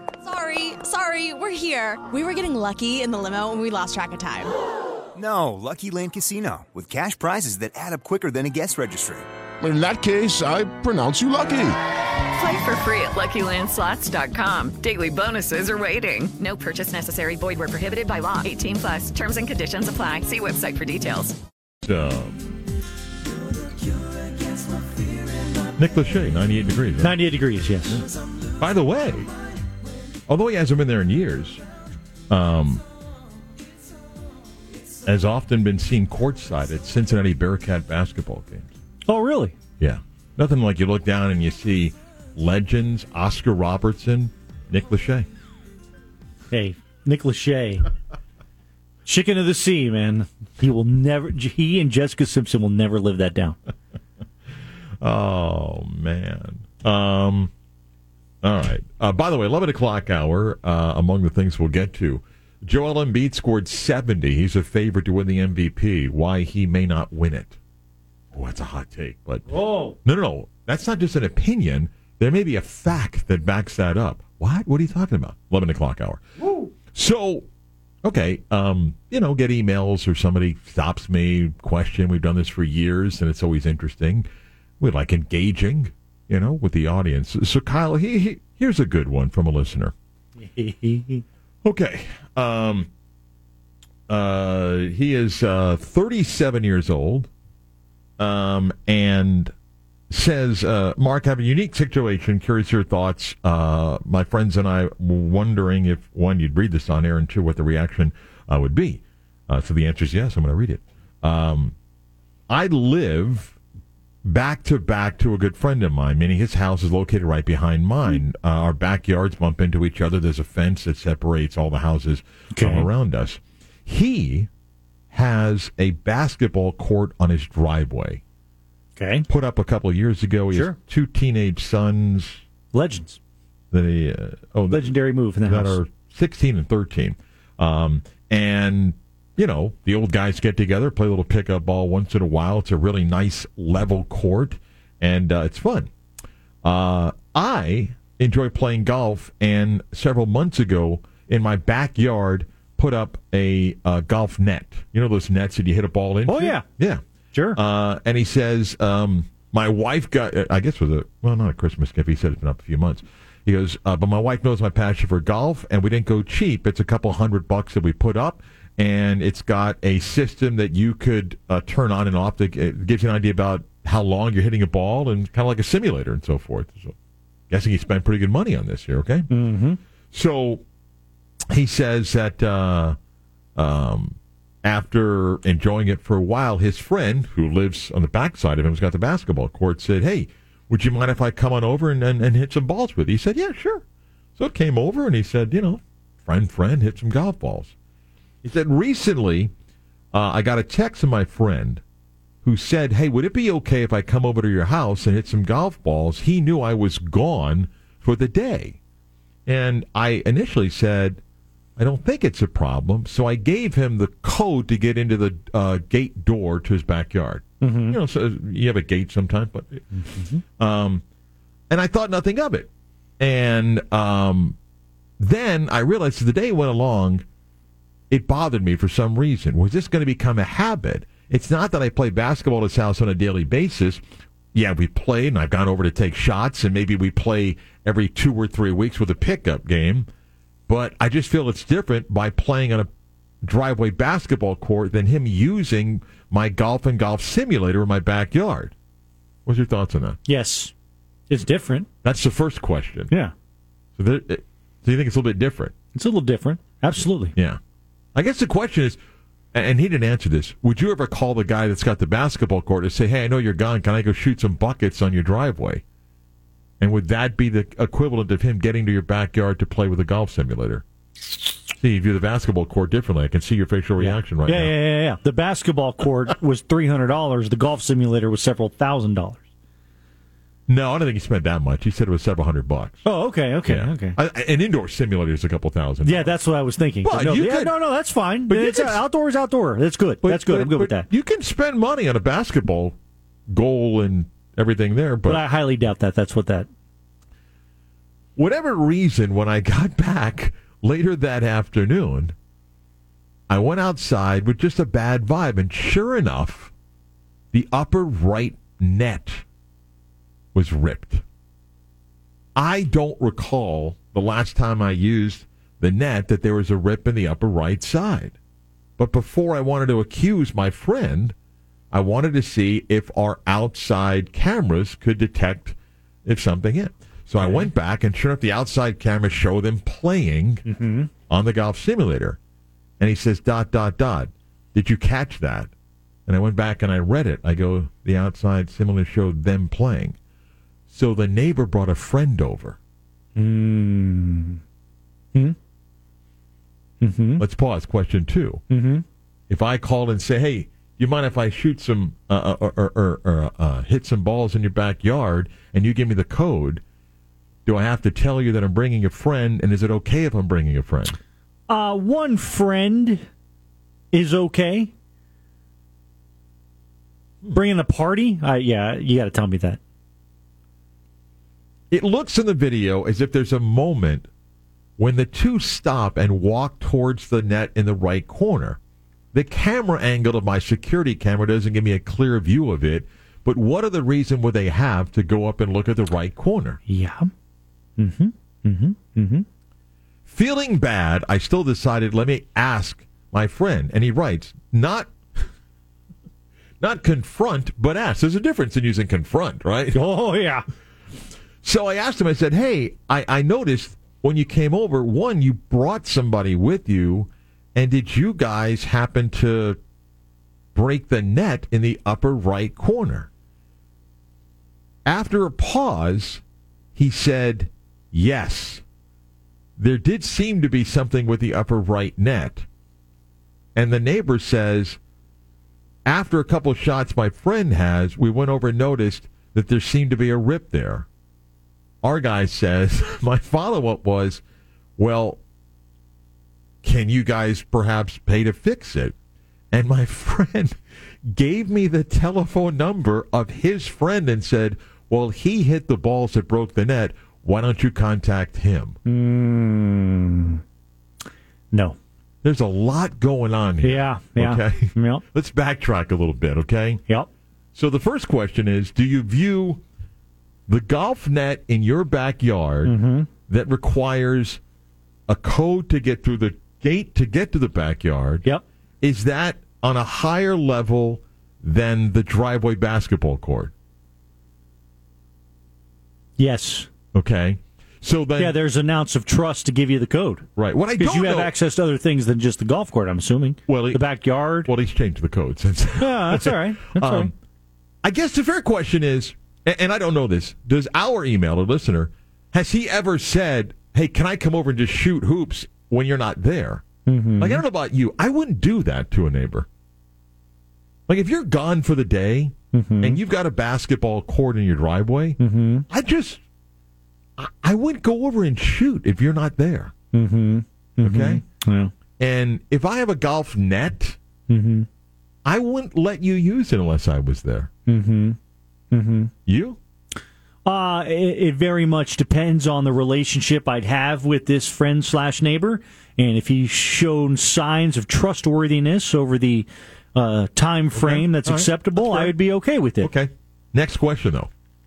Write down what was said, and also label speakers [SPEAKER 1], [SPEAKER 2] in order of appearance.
[SPEAKER 1] Sorry, sorry, we're here. We were getting lucky in the limo and we lost track of time.
[SPEAKER 2] No, Lucky Land Casino, with cash prizes that add up quicker than a guest registry.
[SPEAKER 3] In that case, I pronounce you lucky.
[SPEAKER 4] Play for free at LuckyLandSlots.com. Daily bonuses are waiting. No purchase necessary. Void were prohibited by law. 18 plus. Terms and conditions apply. See website for details.
[SPEAKER 5] Um, Nick Lachey, 98 degrees. right?
[SPEAKER 6] 98 degrees, yes.
[SPEAKER 5] By the way, although he hasn't been there in years, um, has often been seen courtside at Cincinnati Bearcat basketball games.
[SPEAKER 6] Oh, really?
[SPEAKER 5] Yeah. Nothing like you look down and you see legends, Oscar Robertson, Nick Lachey.
[SPEAKER 6] Hey, Nick Lachey. Chicken of the sea, man. He will never, he and Jessica Simpson will never live that down.
[SPEAKER 5] Oh man. Um. All right. Uh, by the way, eleven o'clock hour. Uh, among the things we'll get to, Joel Embiid scored seventy. He's a favorite to win the MVP. Why he may not win it? Oh, that's a hot take. But
[SPEAKER 6] Oh.
[SPEAKER 5] no, no, no. That's not just an opinion. There may be a fact that backs that up. What? What are you talking about? Eleven o'clock hour. So, okay, um, you know, get emails or somebody stops me, question. We've done this for years, and it's always interesting. We like engaging, you know, with the audience. So, Kyle, he, he, here's a good one from a listener. Okay. Um, uh, he is uh, 37 years old um, and says, uh, Mark, I have a unique situation. Curious your thoughts. Uh, my friends and I were wondering if, one, you'd read this on air, and two, what the reaction uh, would be. Uh, so the answer is yes, I'm going to read it. Um, I live back to back to a good friend of mine, meaning his house is located right behind mine. Uh, our backyards bump into each other. There's a fence that separates all the houses
[SPEAKER 6] Okay.
[SPEAKER 5] all around us. He has a basketball court on his driveway
[SPEAKER 6] Okay.
[SPEAKER 5] put up a couple of years ago. He has
[SPEAKER 6] Sure.
[SPEAKER 5] two teenage sons
[SPEAKER 6] Legends.
[SPEAKER 5] that he uh, oh that,
[SPEAKER 6] Legendary move in the
[SPEAKER 5] that
[SPEAKER 6] house.
[SPEAKER 5] are sixteen and thirteen, um, and you know the old guys get together, play a little pickup ball once in a while. It's a really nice level court, and uh, it's fun. Uh, I enjoy playing golf, and several months ago in my backyard put up a uh, golf net. You know those nets that you hit a ball into.
[SPEAKER 6] Oh, yeah.
[SPEAKER 5] yeah.
[SPEAKER 6] Sure.
[SPEAKER 5] Uh, and he says, um, my wife got, uh, I guess it was a, well, not a Christmas gift. He said it's been up a few months. He goes, uh, but my wife knows my passion for golf, and we didn't go cheap. It's a couple hundred bucks that we put up, and it's got a system that you could uh, turn on and off. That it gives you an idea about how long you're hitting a ball, and kind of like a simulator and so forth. So, guessing he spent pretty good money on this here. Okay, mm-hmm. so he says that uh, um, after enjoying it for a while, his friend who lives on the backside of him, who's got the basketball court, said, "Hey, would you mind if I come on over and and, and hit some balls with you?" He said, "Yeah, sure." So it came over, and he said, "You know, friend, friend, hit some golf balls." He said, "Recently, uh, I got a text from my friend." Who said, Hey, would it be okay if I come over to your house and hit some golf balls? He knew I was gone for the day. And I initially said, I don't think it's a problem. So I gave him the code to get into the uh, gate door to his backyard. You know, so you have a gate sometimes, but um, and I thought nothing of it. And um, then I realized as the day went along, it bothered me for some reason. Was this going to become a habit? It's not that I play basketball at his house on a daily basis. Yeah, we play, and I've gone over to take shots, and maybe we play every two or three weeks with a pickup game. But I just feel it's different by playing on a driveway basketball court than him using my golf and golf simulator in my backyard. What's your thoughts on that?
[SPEAKER 6] yes. It's different.
[SPEAKER 5] That's the first question.
[SPEAKER 6] Yeah.
[SPEAKER 5] So, there, it- so you think it's a little bit different?
[SPEAKER 6] It's a little different. Absolutely.
[SPEAKER 5] Yeah. I guess the question is, and he didn't answer this. Would you ever call the guy that's got the basketball court and say, "Hey, I know you're gone. Can I go shoot some buckets on your driveway?" And would that be the equivalent of him getting to your backyard to play with a golf simulator? See, you view the basketball court differently. I can see your facial reaction right
[SPEAKER 6] yeah,
[SPEAKER 5] now.
[SPEAKER 6] yeah, yeah, yeah. The basketball court was three hundred dollars. The golf simulator was several thousand dollars.
[SPEAKER 5] No, I don't think he spent that much. He said it was several hundred bucks.
[SPEAKER 6] Oh, okay, okay, okay.
[SPEAKER 5] I, an indoor simulator is a couple thousand.
[SPEAKER 6] yeah, that's what I was thinking.
[SPEAKER 5] But
[SPEAKER 6] no,
[SPEAKER 5] you
[SPEAKER 6] yeah,
[SPEAKER 5] could-
[SPEAKER 6] no, no, that's fine.
[SPEAKER 5] but you
[SPEAKER 6] it's
[SPEAKER 5] could-
[SPEAKER 6] uh, outdoor is outdoor. That's good.
[SPEAKER 5] But-
[SPEAKER 6] that's good.
[SPEAKER 5] but-
[SPEAKER 6] I'm good with
[SPEAKER 5] but
[SPEAKER 6] that.
[SPEAKER 5] You can spend money on a basketball goal and everything there, but,
[SPEAKER 6] but I highly doubt that. That's what that.
[SPEAKER 5] whatever reason, when I got back later that afternoon, I went outside with just a bad vibe, and sure enough, the upper right net was ripped. I don't recall the last time I used the net that there was a rip in the upper right side. But before I wanted to accuse my friend, I wanted to see if our outside cameras could detect if something is. So I went back and sure enough, the outside camera showed them playing on the golf simulator. And he says, dot, dot, dot. Did you catch that? And I went back and I read it. I go, the outside simulator showed them playing. So the neighbor brought a friend over. Mm. Hmm. Let's pause. Question 2 Mm-hmm. If I call and say, "Hey, you mind if I shoot some uh, uh, or, or, or, or uh, hit some balls in your backyard?" and you give me the code, do I have to tell you that I'm bringing a friend? And is it okay if I'm bringing a friend?
[SPEAKER 6] Uh, one friend is okay. Bringing a party? Uh, yeah, you got to tell me that.
[SPEAKER 5] It looks in the video as if there's a moment when the two stop and walk towards the net in the right corner. The camera angle of my security camera doesn't give me a clear view of it, but what other reason would they have to go up and look at the right corner?
[SPEAKER 6] Yeah.
[SPEAKER 5] Feeling bad, I still decided let me ask my friend. And he writes, not not confront, but ask. There's a difference in using confront, right?
[SPEAKER 6] Oh yeah.
[SPEAKER 5] So I asked him, I said, Hey, I, I noticed when you came over, one, you brought somebody with you, and did you guys happen to break the net in the upper right corner? After a pause, he said, Yes. There did seem to be something with the upper right net. And the neighbor says, after a couple shots my friend has, we went over and noticed that there seemed to be a rip there. Our guy says, my follow up was, well, can you guys perhaps pay to fix it? And my friend gave me the telephone number of his friend and said, well, he hit the balls that broke the net. Why don't you contact him?
[SPEAKER 6] Hmm. No.
[SPEAKER 5] There's a lot going on here.
[SPEAKER 6] Yeah. Yeah.
[SPEAKER 5] Okay.
[SPEAKER 6] Yep.
[SPEAKER 5] Let's backtrack a little bit, okay?
[SPEAKER 6] Yep.
[SPEAKER 5] So the first question is Do you view the golf net in your backyard
[SPEAKER 6] Mm-hmm.
[SPEAKER 5] that requires a code to get through the gate to get to the backyard?
[SPEAKER 6] Yep.
[SPEAKER 5] Is that on a higher level than the driveway basketball court?
[SPEAKER 6] Yes.
[SPEAKER 5] Okay. So then,
[SPEAKER 6] Yeah. There's an ounce of trust to give you the code.
[SPEAKER 5] right. What I
[SPEAKER 6] Because
[SPEAKER 5] don't
[SPEAKER 6] you have
[SPEAKER 5] know-
[SPEAKER 6] access to other things than just the golf court, I'm assuming.
[SPEAKER 5] Well, he-
[SPEAKER 6] the backyard.
[SPEAKER 5] Well, he's changed the code since.
[SPEAKER 6] yeah, that's all right. That's all right.
[SPEAKER 5] Um, I guess the fair question is, a- and I don't know this, does our emailer listener, has he ever said, hey, can I come over and just shoot hoops when you're not there? Like, I don't know about you. I wouldn't do that to a neighbor. Like, if you're gone for the day and you've got a basketball court in your driveway, I just, I, I wouldn't go over and shoot if you're not there. Mm-hmm. Okay?
[SPEAKER 6] Yeah.
[SPEAKER 5] And if I have a golf net,
[SPEAKER 6] Mm-hmm.
[SPEAKER 5] I wouldn't let you use it unless I was there. Mm-hmm. Mm-hmm. You?
[SPEAKER 6] Uh, it, it very much depends on the relationship I'd have with this friend slash neighbor, and if he's shown signs of trustworthiness over the uh, time frame that's
[SPEAKER 5] All right.
[SPEAKER 6] acceptable,
[SPEAKER 5] That's fair.
[SPEAKER 6] I would be okay with it.
[SPEAKER 5] Okay. Next question, though.